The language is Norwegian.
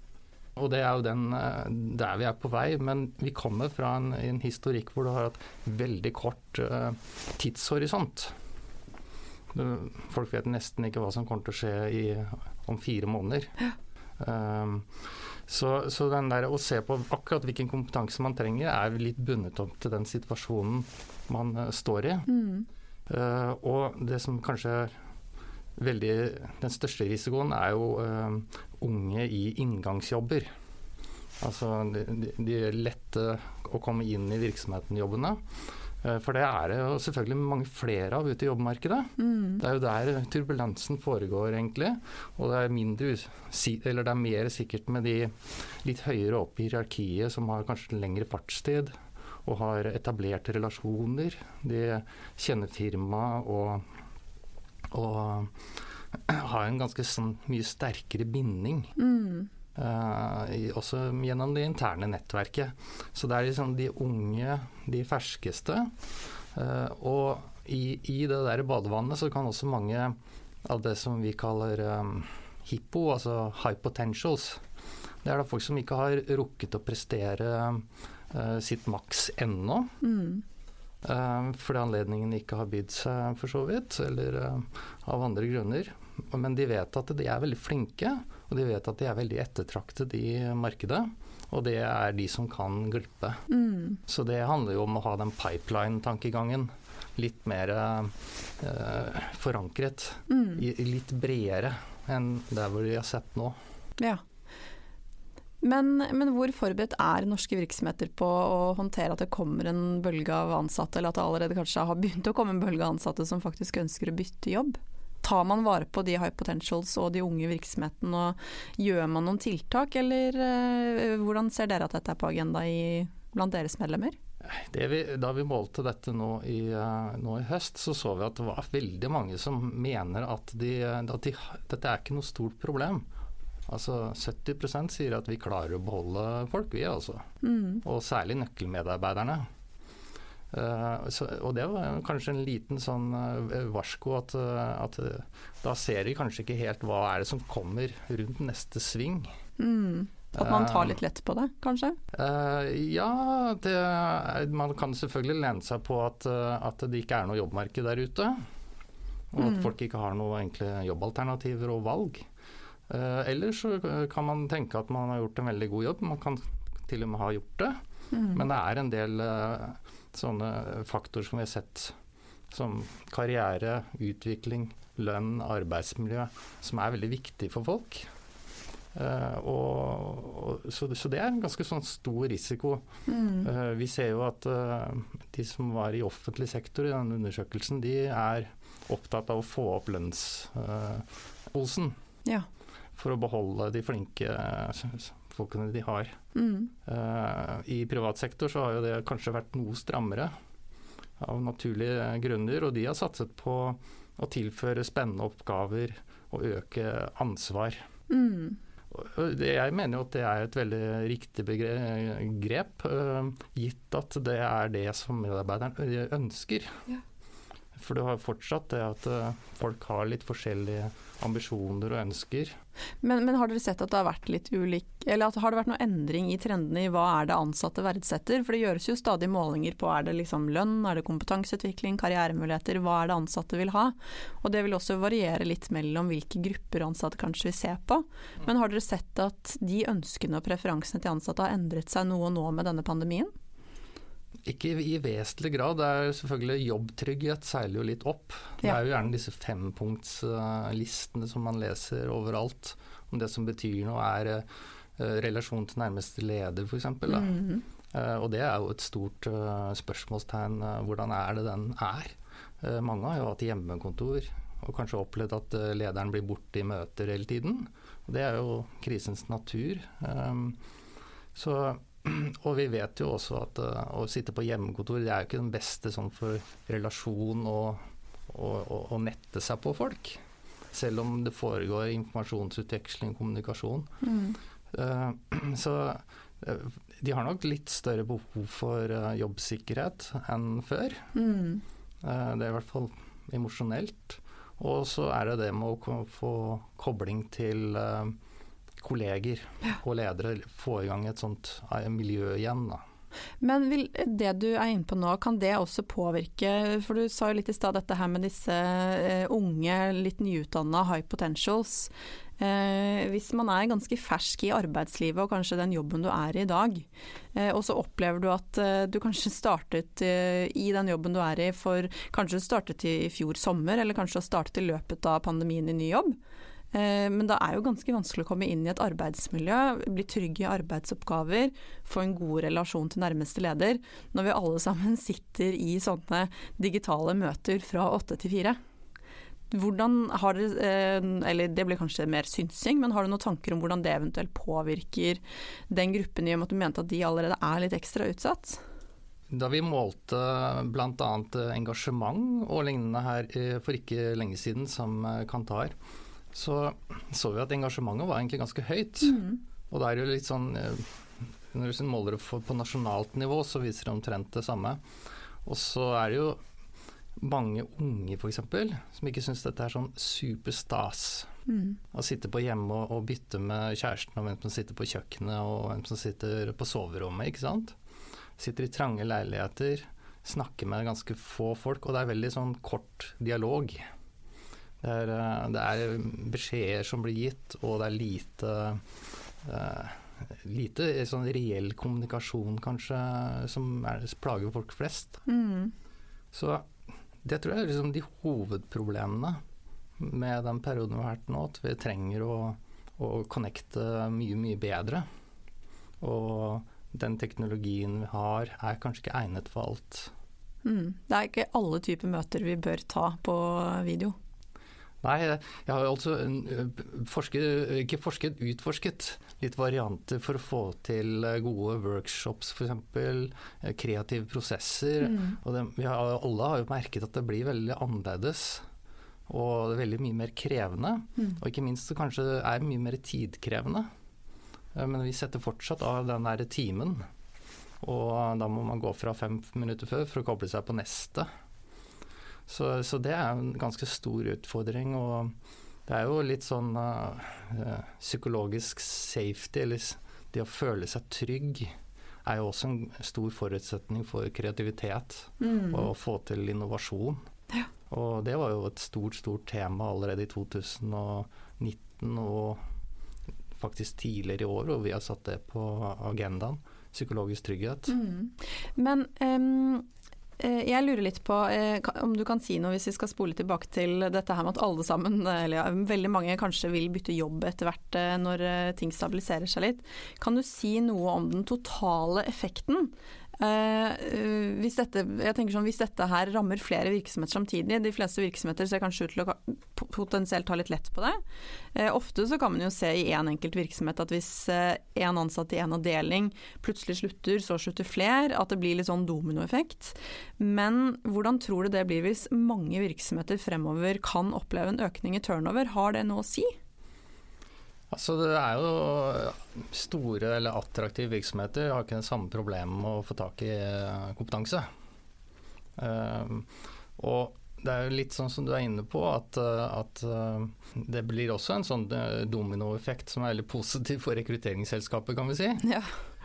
Og det er jo den, uh, der vi er på vei. Men vi kommer fra en, en historikk hvor du har hatt veldig kort tidshorisont. Folk vet nesten ikke hva som kommer til å skje i om fire måneder. Ja. Um, så, så der, å se på akkurat hvilken kompetanse man trenger, er litt bundet opp til den situasjonen man uh, står i. Mm. Uh, og det som kanskje er veldig Den største risikoen er jo uh, unge i inngangsjobber. Altså de, de, er lette å komme inn i virksomheten-jobbene. Eh, for det er det jo selvfølgelig mange flere av ute i jobbmarkedet. Mm. Det er jo der turbulensen foregår, egentlig. Og det er, mindre, eller det er mer sikkert med de litt høyere opp i hierarkiet som har kanskje lengre fartstid og har etablerte relasjoner. De kjenner firmaet og, og har en ganske sånn mye sterkere binding. Mm. Uh, også gjennom det interne nettverket. Så det er liksom de unge, de ferskeste. Uh, og i, i, det der badevannet så kan også mange av det som vi kaller um, hippo, altså high potentials Det er da folk som ikke har rukket å prestere uh, sitt maks ennå. Mm. Fordi anledningen ikke har bydd seg, for så vidt, eller av andre grunner. Men de vet at de er veldig flinke, og de vet at de er veldig ettertraktet i markedet. Og det er de som kan glippe. Mm. Så det handler jo om å ha den pipeline-tankegangen litt mer eh, forankret. Mm. I, litt bredere enn der hvor de har sett nå. Ja. Men, men, hvor forberedt er norske virksomheter på å håndtere at det kommer en bølge av ansatte, eller at det allerede kanskje har begynt å komme en bølge av ansatte som faktisk ønsker å bytte jobb? tar man vare på de high potentials og de unge virksomhetene, og gjør man noen tiltak, eller uh, hvordan ser dere at dette er på agenda i, blant deres medlemmer? Vi, da vi målte dette nå i, uh, nå i, høst, så så vi at det var veldig mange som mener at, de, at de, dette er ikke noe stort problem. Altså 70% sier at vi klarer å beholde folk, vi altså. Mm. Og særlig nøkkelmedarbeiderne. Uh, så, og det var kanskje en liten sånn uh, varsko at, uh, at da ser vi kanskje ikke helt hva er det som kommer rundt neste sving. Mm. At man tar litt lett på det, kanskje? ja, det, man kan selvfølgelig lene seg på at, at, det ikke er noe jobbmarked der ute. Og at mm. folk ikke har noen enkle jobbalternativer og valg. Eller så kan man tenke at man har gjort en veldig god jobb. Man kan til og med ha gjort det. Mm. Men det er en del sånne faktorer som vi har sett som karriere, utvikling, lønn, arbeidsmiljø, som er veldig viktig for folk. Uh, og, og, så, så, det er en ganske sånn stor risiko. Mm. Uh, vi ser jo at uh, de som var i offentlig sektor i denne undersøkelsen, de er opptatt av å få opp lønnsosen. Ja. For å beholde de flinke folkene de har. Mm. Uh, I privat sektor så har jo det kanskje vært noe strammere av naturlige grunner, og de har satset på å tilføre spennende oppgaver og øke ansvar. Mm. Jeg mener jo at det er et veldig riktig grep, gitt at det er det som medarbeideren ønsker. Ja. For du har fortsatt det at folk har litt forskjellige ambisjoner og ønsker. Men, men, har dere sett at det har vært litt ulik Eller har det vært noen endring i trendene i hva er det ansatte verdsetter? For det gjøres jo stadig målinger på er det liksom lønn, er det kompetanseutvikling, karrieremuligheter, hva er det ansatte vil ha? Og det vil også variere litt mellom hvilke grupper ansatte kanskje vil se på. Men har dere sett at de ønskene og preferansene til ansatte har endret seg noe nå med denne pandemien? Ikke i vesentlig grad. Det er selvfølgelig Jobbtrygghet seiler jo litt opp. Det er jo gjerne disse fempunktslistene som man leser overalt. Om det som betyr noe er uh, relasjon til nærmeste leder, f.eks. Mm. -hmm. og det er jo et stort uh, spørsmålstegn. hvordan er det den er? mange har jo hatt hjemmekontor og kanskje opplevd at lederen blir borte i møter hele tiden. Det er jo krisens natur. Så Og vi vet jo også at uh, å sitte på hjemmekontor det er jo ikke den beste sånn for relasjon og, å nette seg på folk. Selv om det foregår informasjonsutveksling, kommunikasjon. Mm. Uh, så uh, de har nok litt større behov for jobbsikkerhet enn før. Mm. det er i hvert fall emosjonelt. Og så er det det med å få kobling til kolleger og ledere få i gang et sånt eh, miljø igjen. da. Men vil, det du er inne på nå, kan det også påvirke For du sa jo litt i stad dette her med disse uh, unge, litt nyutdanna high potentials. Eh, hvis man er ganske fersk i arbeidslivet og kanskje den jobben du er i i dag, eh, og så opplever du at du kanskje startet i den jobben du er i for Kanskje du startet i, i fjor sommer, eller kanskje du startet i løpet av pandemien i ny jobb. Eh, men det er jo ganske vanskelig å komme inn i et arbeidsmiljø, bli trygg i arbeidsoppgaver, få en god relasjon til nærmeste leder, når vi alle sammen sitter i sånne digitale møter fra åtte til fire. Hvordan har dere, eh, eller det blir kanskje mer synsing, men har du noen tanker om hvordan det eventuelt påvirker den gruppen i og med at du mente at de allerede er litt ekstra utsatt? Da vi målte bl.a. engasjement og lignende her eh, for ikke lenge siden, som Kantar, så så vi at engasjementet var egentlig ganske høyt. Mm. Og det er jo litt sånn eh, Når du måler det på nasjonalt nivå, så viser det omtrent det samme. Og så er det jo mange unge f.eks. som ikke syns dette er sånn superstas. Mm. Å sitte på hjemme og, og, bytte med kjæresten og hvem som sitter på kjøkkenet og hvem som sitter på soverommet, ikke sant. Sitter i trange leiligheter, snakker med ganske få folk, og det er veldig sånn kort dialog. Det er, eh, det er, beskjeder som blir gitt, og det er lite uh, Lite sånn reell kommunikasjon, kanskje, som er, plager folk flest. Mm. Så det tror jeg er liksom de hovedproblemene med den perioden vi har vært nå. At vi trenger å, å connecte mye, mye bedre. Og den teknologien vi har, er kanskje ikke egnet for alt. Mm. Det er ikke alle typer møter vi bør ta på video. Nei, jeg har altså forsket, ikke forsket, utforsket litt varianter for å få til gode workshops, f.eks. Kreative prosesser. Mm. Og det, vi har, alle har jo merket at det blir veldig annerledes. Og det er veldig mye mer krevende. Mm. Og ikke minst så kanskje det er mye mer tidkrevende. Men vi setter fortsatt av den derre timen. Og da må man gå fra fem minutter før for å koble seg på neste. Så, så, det er en ganske stor utfordring. Og det er jo litt sånn uh, psykologisk safety, eller det å føle seg trygg, er jo også en stor forutsetning for kreativitet mm. og å få til innovasjon. Ja. Og det var jo et stort, stort tema allerede i 2019 og faktisk tidligere i år, og vi har satt det på agendaen. Psykologisk trygghet. Mm. Men um jeg lurer litt på eh, om du kan si noe hvis vi skal spole tilbake til dette her med at alle sammen, eller veldig mange kanskje vil bytte jobb etter hvert eh, når ting stabiliserer seg litt. Kan du si noe om den totale effekten? Hvis, dette, jeg tenker sånn, hvis dette her rammer flere virksomheter samtidig, de fleste virksomheter ser kanskje ut til å potensielt ta litt lett på det. Eh, ofte så kan man jo se i én en enkelt virksomhet at hvis én eh, ansatt i en avdeling plutselig slutter, så slutter flere. At det blir litt sånn dominoeffekt. Men hvordan tror du det blir hvis mange virksomheter fremover kan oppleve en økning i turnover? Har det noe å si? Altså Det er jo store eller attraktive virksomheter har ikke det samme problemet med å få tak i eh, kompetanse. Um, og det er jo litt sånn som du er inne på, at, eh, at eh, det blir også en sånn dominoeffekt som er veldig positiv for rekrutteringsselskapet, kan vi si. Ja.